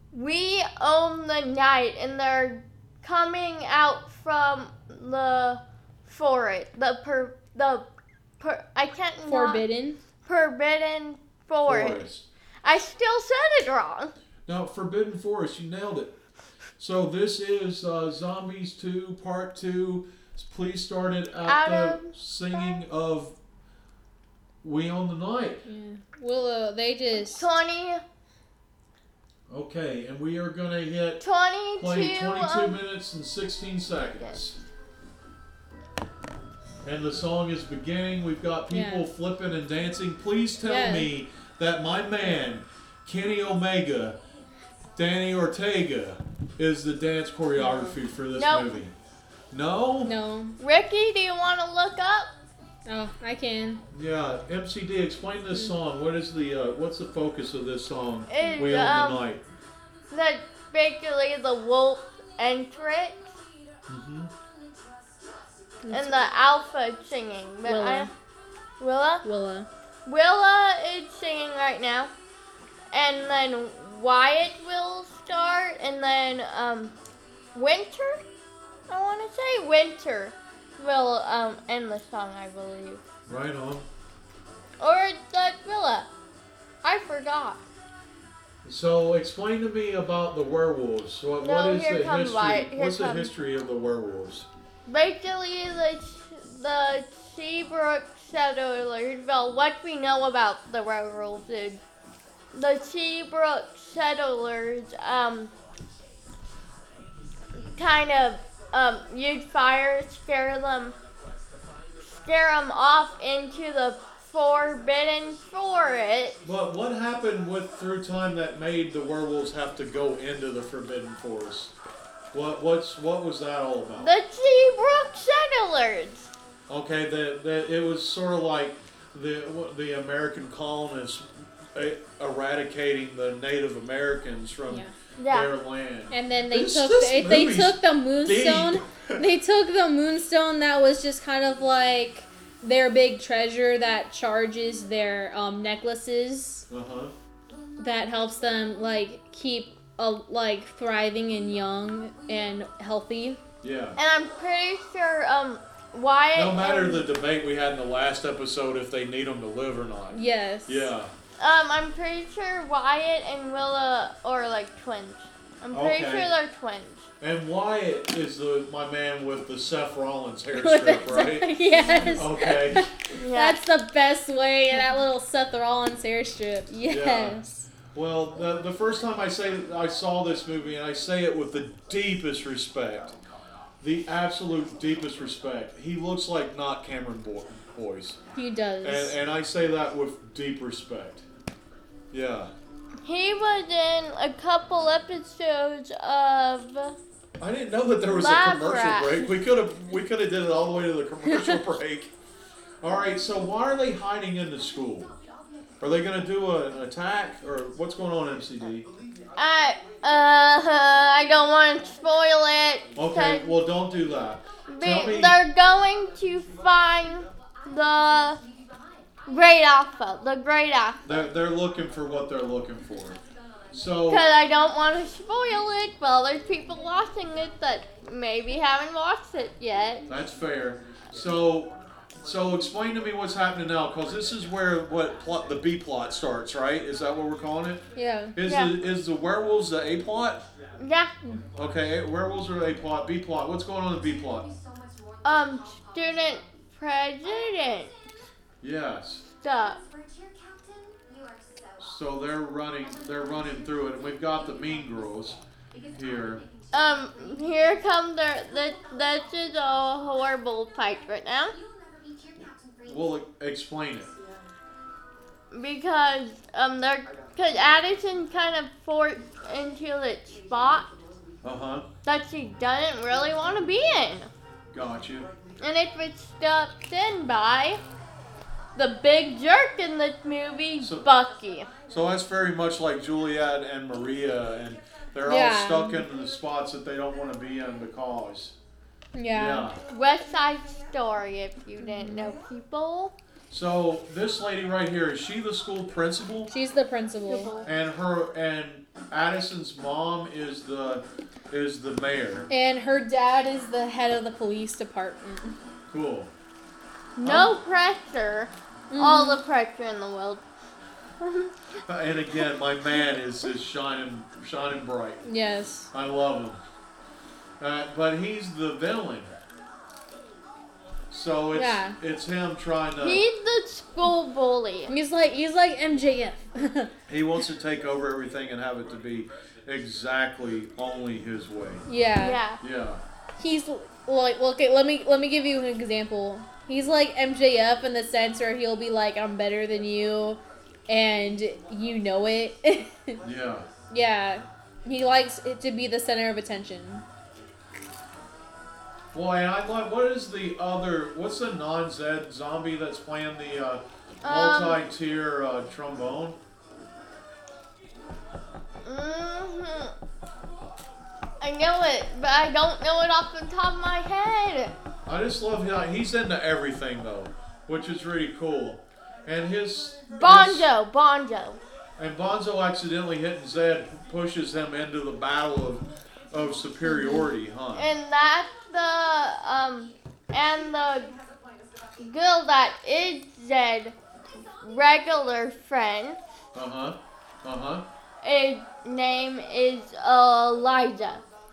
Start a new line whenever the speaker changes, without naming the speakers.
We own the night and they're coming out from the forest. The per. The per. I can't. not-
Forbidden.
Forbidden forest. I still said it wrong.
Now, Forbidden Forest. You nailed it. So this is uh, Zombies Two Part Two. Please start it at the
Adam-
singing of "We on the Night."
Yeah. Willow, they just.
20,
Okay, and we are gonna hit
22.
playing 22
um,
minutes and 16 seconds. And the song is beginning. We've got people
Yeah.
flipping and dancing. Please tell
Yeah.
me that my man, Kenny Omega, Danny Ortega, is the dance choreography for this
Nope.
movie. No?
No.
Ricky, do you want to look up?
Oh, I can.
Yeah, MCD, explain this song. What is the uh, what's the focus of this song?
It's,
we on
um,
the night.
That's basically the wolf entrance
hmm
and the alpha singing. But I, Willa?
Willow.
Willa is singing right now. And then Wyatt will start. And then um, Winter, I want to say Winter, will um, end the song, I believe.
Right on.
Or it's like Willa. I forgot.
So explain to me about the werewolves. What,
No,
what is
here
the
come
history?
Vi- here
what's
come-
the history of the werewolves?
Basically, the the Seabrook settlers. Well, what we know about the werewolves is the Seabrook settlers um kind of um use fire, scare them, scare them off into the forbidden forest.
But what happened with through time that made the werewolves have to go into the Forbidden Forest? What what's what was that all about?
The Seabrook settlers.
okay, the, the, it was sort of like the what- the American colonists eh, eradicating the Native Americans from
Yeah.
Yeah.
their land.
And then they
This-
took
this
they, they
movie's
took the moonstone.
deep.
they took the moonstone that was just kind of like their big treasure that charges their um, necklaces
Uh huh.
that helps them like keep a, like thriving and young and healthy.
Yeah.
And I'm pretty sure um Wyatt.
No matter
and-
the debate we had in the last episode if they need them to live or not.
Yes.
Yeah.
Um, I'm pretty sure Wyatt and Willa are like twins. I'm pretty
Okay.
sure they're twins.
And Wyatt is the my man with the Seth Rollins hair
With
strip,
that-
right?
yes.
Okay.
Yeah.
That's the best way. That little Seth Rollins hair strip. Yes.
Well, the, the first time I say I saw this movie, and I say it with the deepest respect, the absolute deepest respect. He looks like not Cameron Bo- Boyce,
He does.
and and I say that with deep respect. Yeah,
he was in a couple episodes of.
I didn't know that there was a
Lab
commercial
rat.
break. We could have we could have did it all the way to the commercial break. All right, so why are they hiding in the school? Are they going to do a, an attack or what's going on, MCD?
I uh, I don't want to spoil it.
Okay,
'cause
well, don't do that. tell
they-
me-
They're going to find the Great Alpha, the Great Alpha.
They're, they're looking for what they're looking for. So,
Because I don't want to spoil it, but there's people watching it that maybe haven't watched it yet.
that's fair. So, so explain to me what's happening now, because this is where what plot the B plot starts, right? Is that what we're calling it?
yeah.
Is
Yeah.
the is the werewolves the A plot?
Yeah.
Okay, eh, werewolves are A plot, B plot. What's going on in the B plot?
Um, student president
Yes.
stuff.
So they're running, they're running through it, and we've got the Mean Girls here.
Um, here comes the this, this is a horrible fight right now
We'll explain it.
because um they're because Addison kind of forced into the spot
Uh huh.
that she doesn't really want to be in.
Gotcha.
And if it's dubbed in by the big jerk in this movie,
So-
Bucky.
So that's very much like Juliet and Maria, and they're
Yeah.
all stuck in the spots that they don't want to be in because.
Yeah.
West Side Story, if you didn't know, people.
So this lady right here is she the school principal?
She's the principal.
And her and Addison's mom is the is the mayor.
And her dad is the head of the police department.
Cool.
No pressure. All the pressure in the world.
And again, my man is is shining shining bright.
Yes.
I love him. Uh, but he's the villain. So it's
Yeah.
it's him trying to.
He's the school bully.
He's like he's like MJF.
He wants to take over everything and have it to be exactly only his way.
yeah.
Yeah.
Yeah.
He's l- like look at let me let me give you an example. He's like MJF in the sense where he'll be like I'm better than you and you know it.
Yeah.
yeah. He likes it to be the center of attention.
Boy, and I love. What is the other? What's the non-Zed zombie that's playing the uh,
Um,
multi-tier uh, trombone?
hmm I know it, but I don't know it off the top of my head.
I just love how he's into everything though, which is really cool. And his his-
Bonzo, Bonzo.
And Bonzo accidentally hitting Zed pushes him into the battle of, of superiority, huh?
And that's the um and the girl that is Zed regular friend.
Uh huh. Uh huh.
His name is Eliza.